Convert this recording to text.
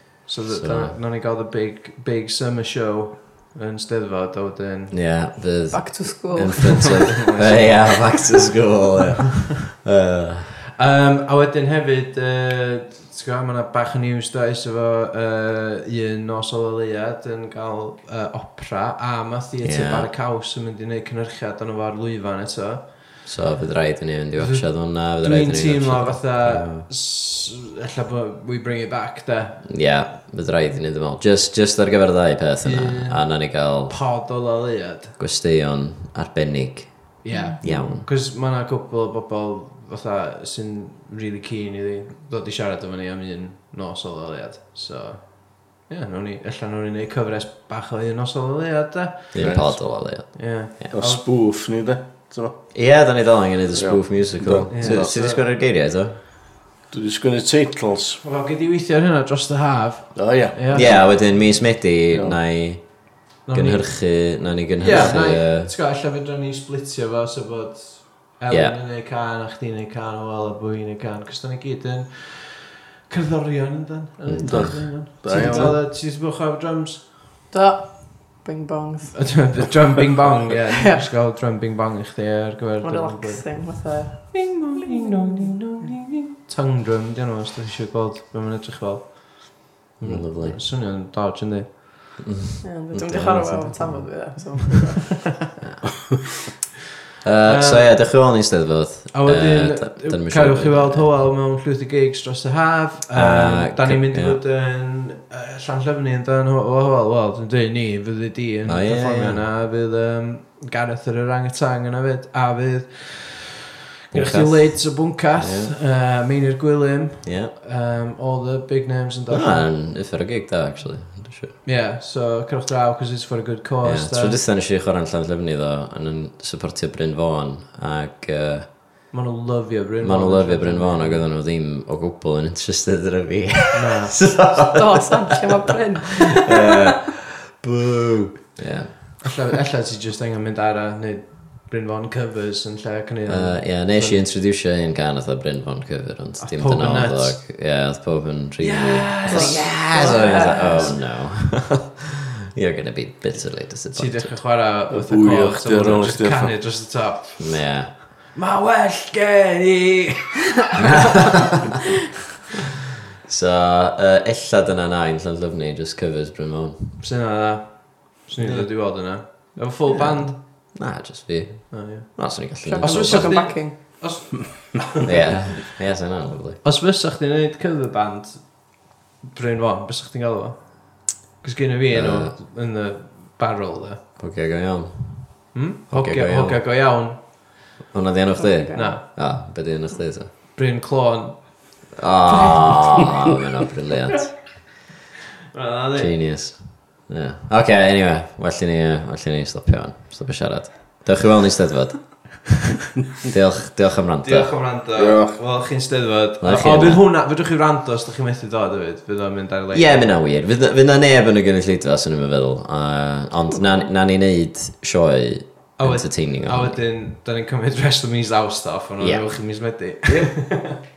So, so. nawn ni gael the big, big summer show yn steddfod, a wedyn... Ie, fydd... Back to school. In front of... Ie, yeah, back to school, Uh, ie. Yeah. Um, a wedyn hefyd, uh, ti'n gwybod, mae yna bach yn news does efo uh, un nos o leiad yn cael uh, opera, a mae Ie. theatr yeah. bar y caws yn mynd i wneud cynhyrchiad ond fo'r lwyfan eto. So, fydd rhaid i ni fynd i watchad hwnna, fydd rhaid i Dwi'n ni teimlo watchad- fatha s- Ella bod we bring it back de Ie, yeah, fydd rhaid i ni ddim ond. Just, just ar gyfer y ddau peth yna. Ie. A na ni gael Pod o loliad gwesteion arbennig Ie iawn. Cos mae yna cwpl o bobl fatha sy'n really keen i fi ddod i siarad efo ni am un nos o loliad So Ie, yeah, nawn ni, ella nawn ni neud cyfres bach o un nos o loliad de Un Reit. pod o leo. Ie O spoof ni, da. Ti'n ma? Ie, yeah, da ni dal angen neud y spoof musical. Ie. Ti wedi sgwrdd ar geiriau, eto? Dwi wedi sgwini teitls. Wel, gyd i weithio ar hynna dros y haf O, ia. Ie, Ie, a wedyn mis Medi, na i nawn ni- gynhyrchu, na ni Ie, na gynhyrchu... uh, i, yy, ti'n gwybod, ella fydra ni splitio fo, so bod Ie. Ellen yn neud can, a chdi'n neud can, o wel, a bwy'n neud can, cos da ni gyd yn cerddorion yn dan. Yndych. Da iawn. Ti'n dod o drums? Da. bing bongs. Y Drum bing bong, ie. Ie. Just gael drum bing bong i chdi ar gyfer... Mae'n relaxing, fatha. Bing bong, ding dong, ding dong, ding ding. Tongue drum, di nhw, os da chi eisiau gweld be mae'n edrych fel. Mm, lovely. Swnio'n dodge, yndi. Ie, ond Dwi'n di chwarae fel tam o byd, so. Uh, so ie, dych chi'n ôl ni steddfod. A wedyn, carwch chi weld Howell mewn llwyth o gigs dros y haf. A, Yym, Da ni'n mynd i ie. fod yn yy, Llanllyfni yn dan Ho- o Howell. Wel, dwi'n dweud ni, fydd y di yn O, ie, ie. performio yna. Fydd yym, Gareth yr orangatang yna fyd. A fydd Gwch chi Bwncath. Lids o Bwncath, yy, Meinir Gwilym, Ie. um, all the big names yn dod. Mae'n uffar o gig da, actually. Dwi'n siŵr. Yeah, so cerwch draw, cos it's for a good Ie, cause. Tro de. dwytha nes i chwarae'n llawn llyfni ddo, yn yn supportio Bryn Fawn, ac uh, Ma' nhw'n lyfio Bryn maen nhw'n Mawr. lyfio Bryn Fawn, ac oedden nhw ddim o gwbl yn interested yn y fi. Na. Do, Sam, lle mae Bryn? Boo! Ie. Ella ella ti just angen mynd ar a neud Bryn Fawn covers yn lle cynnig. Uh, Ie, nes i introducio un gan oedd Bryn Fawn cyfr, ond dim powb yn dyna oedd o. nuts. ac- Ie, oedd pob yn rili... Yes! Yes! I was like, Oh no. You're gonna be bitterly Ti disappointed. dechrau chwarae wrth y Wwy, cwrs o'ch di ar ôl just chdi, canu dros y top. Ie. Ma well gen i! So, uh, ella dyna na un llan lyfni, just covers Bryn Fawn. Sy'n yna dda. Sy'n ni'n dod i weld yna. Efo full band. Na, just fi. O, ie. Na, swn i'n gallu... Os neud fysa Shock and chdi- backing. Os- o. Ie, ie, sy'n na, lovely. Os fysa chdi'n gwneud cover band Bryn Fawn, fysa chdi'n galw fo? Cos gen i fi enw yn y barrel dda. Pogia go iawn. Hmm? Hogia go Hogia iawn. hogia go iawn. Hwna di enw chdi? Hogia. Na. O, be di enw chdi ta? Bryn Clon. O, mae'n o briliant. Wel, na di. Genius. Yeah. Ok, anyway, well i ni, uh, well i ni stopio fan. Stopio siarad. Dewch i weld ni steddfod. diolch, diolch am rando. Diolch am rando. Diolch. Wel, chi'n steddfod. Na, chi O, yna. bydd hwnna, fydwch chi rando os da chi methu dod hefyd. Fydd o'n mynd ar lein. Ie, yeah, mynd na wir. Fydd fydd na neb yn y gynulleidfa, swn i'n meddwl. Uh, ond na, na ni wneud sioe A wed- entertaining A o'n. wedyn, da ni'n cymryd rest o mis awst off, ond Ie. yeah. ewch i mis medu.